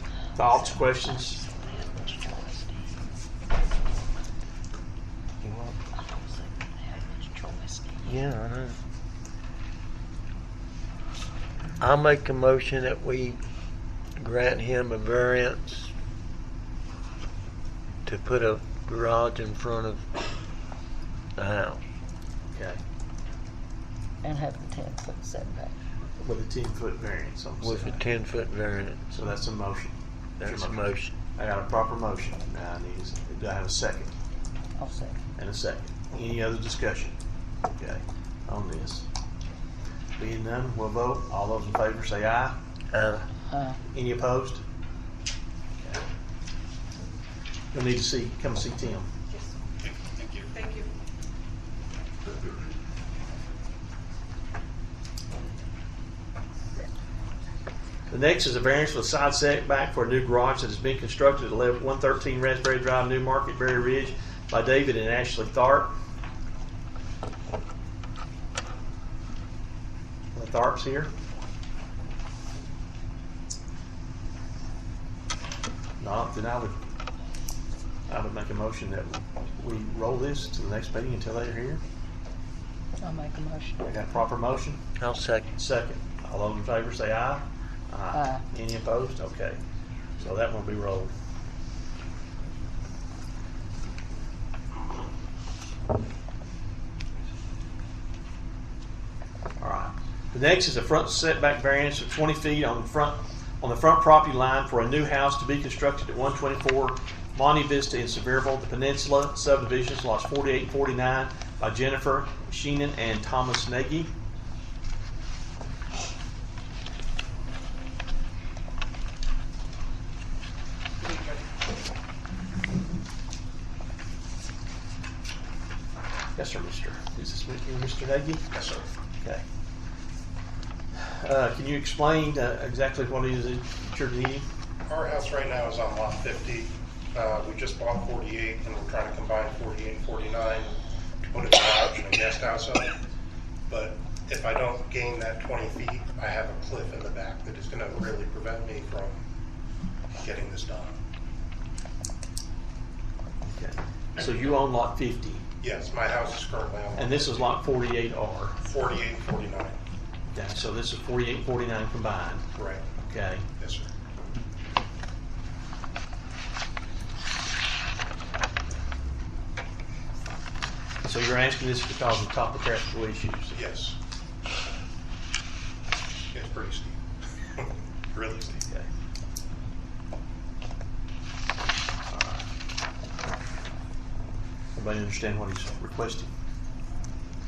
Thoughts, questions? You want? Yeah, I know. I'll make a motion that we grant him a variance to put a garage in front of the house. Okay. and have the ten foot setback. With a ten foot variance on the With a side. ten foot variance. So that's a motion. That's a motion. I got a proper motion. Now I need, is- do I have a second? I'll say. And a second. Any other discussion? Okay, on this. Being none, we'll vote. All those in favor say aye. Uh, Uh, Any opposed? You'll need to see, come see Tim. Thank you. The next is a variance for the side setback for a new garage that has been constructed at 11 113 Raspberry Drive, New Market, Berry Ridge by David and Ashley Tharp. The Tharp's here. Not, then I would, I would make a motion that we roll this to the next meeting until they're here. I'll make a motion. I got a proper motion? I'll second. Second. All those in favor say aye. Aye. Any opposed? Okay. So that one will be rolled. All right. The next is a front setback variance of 20 feet on the front, on the front property line for a new house to be constructed at 124 Monte Vista in Sevierville, the Peninsula subdivisions, lots 48 and 49 by Jennifer Sheenan and Thomas Nagy. Yes, sir, mister. Is this with you, Mr. Nagy? Yes, sir. Okay. Uh, Can you explain uh, exactly what it is that you're needing? Our house right now is on lot 50. Uh, We just bought 48, and we're trying to combine 48 and 49 to put a garage and a guest house on. But if I don't gain that 20 feet, I have a cliff in the back that is going to really prevent me from getting this done. Okay. So you own lot 50, Yes, my house is currently on and this is lot 48R. 48 and 49. Okay, so this is 48, 49 combined, Right, okay? yes, sir. So you're asking this because of topographical issues? Yes. It's pretty steep. Really steep. Okay. All right. Everybody understand what he's requesting?